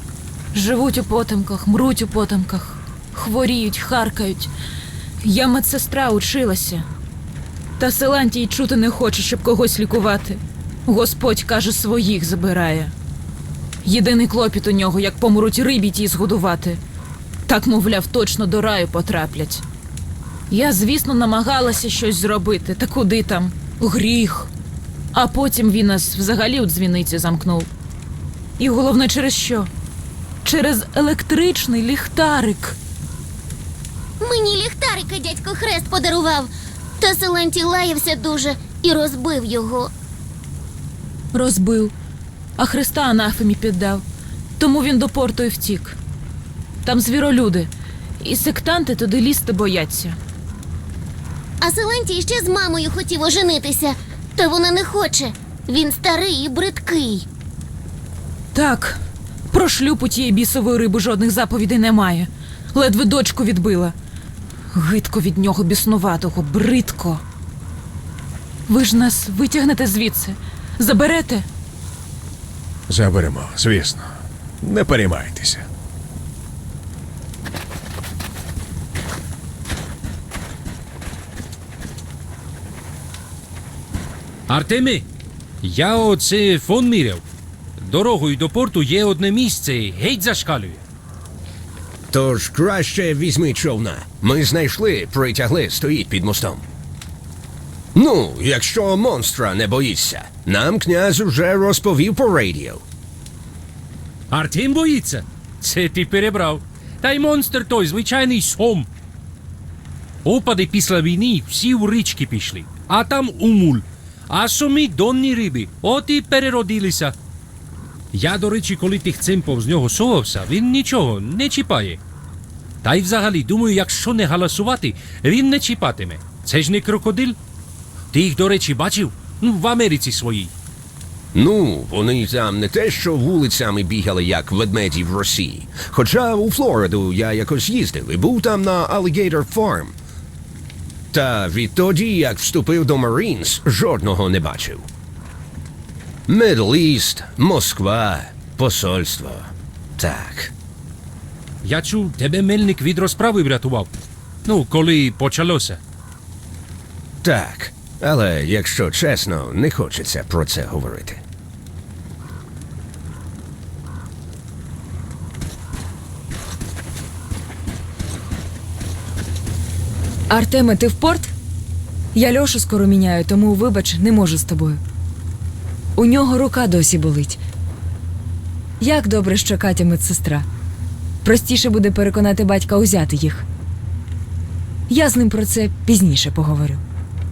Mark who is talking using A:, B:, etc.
A: Живуть у потемках, мруть у потемках, хворіють, харкають. Я медсестра училася. Та Силантій чути не хоче, щоб когось лікувати. Господь каже, своїх забирає. Єдиний клопіт у нього, як помруть рибі ті згодувати. Так, мовляв, точно до раю потраплять. Я, звісно, намагалася щось зробити, та куди там? Гріх. А потім він нас взагалі у дзвіниці замкнув. І головне, через що? Через електричний ліхтарик.
B: Мені ліхтарика дядько Хрест подарував. Та Силантій лаявся дуже і розбив його.
A: Розбив, а Христа анафемі піддав. Тому він до порту і втік. Там звіролюди, і сектанти туди лізти бояться.
B: А Силантій ще з мамою хотів оженитися, та вона не хоче. Він старий і бридкий.
A: Так, про шлюб у тієї бісової риби жодних заповідей немає. Ледве дочку відбила. Гидко від нього біснуватого, бридко. Ви ж нас витягнете звідси, заберете?
C: Заберемо, звісно. Не переймайтеся.
D: Артеме, я оце фон міряв. Дорогою до порту є одне місце, геть зашкалює.
E: Тож краще візьми човна. Ми знайшли, притягли, стоїть під мостом. Ну, якщо монстра не боїшся, нам князь уже розповів по радіо.
D: Артем боїться. Це ти перебрав. Та й монстр той звичайний сом. Опади після війни всі в річки пішли, а там умуль. А сомі донні риби, от і переродилися. Я, до речі, коли тихцем повз нього совався, він нічого не чіпає. Та й взагалі, думаю, якщо не галасувати, він не чіпатиме. Це ж не крокодил. Ти їх, до речі, бачив? Ну, в Америці своїй.
E: Ну, вони там не те, що вулицями бігали, як ведмеді в Росії. Хоча у Флориду я якось їздив і був там на Alligator Farm. Та відтоді, як вступив до Марінс, жодного не бачив. Middle East, Москва, посольство. Так.
D: Я чув, тебе мельник від розправи врятував. Ну, коли почалося.
E: Так. Але якщо чесно, не хочеться про це говорити.
F: Артеме, ти в порт? Я Льошу скоро міняю, тому вибач, не можу з тобою. У нього рука досі болить. Як добре, що Катя медсестра. Простіше буде переконати батька узяти їх. Я з ним про це пізніше поговорю.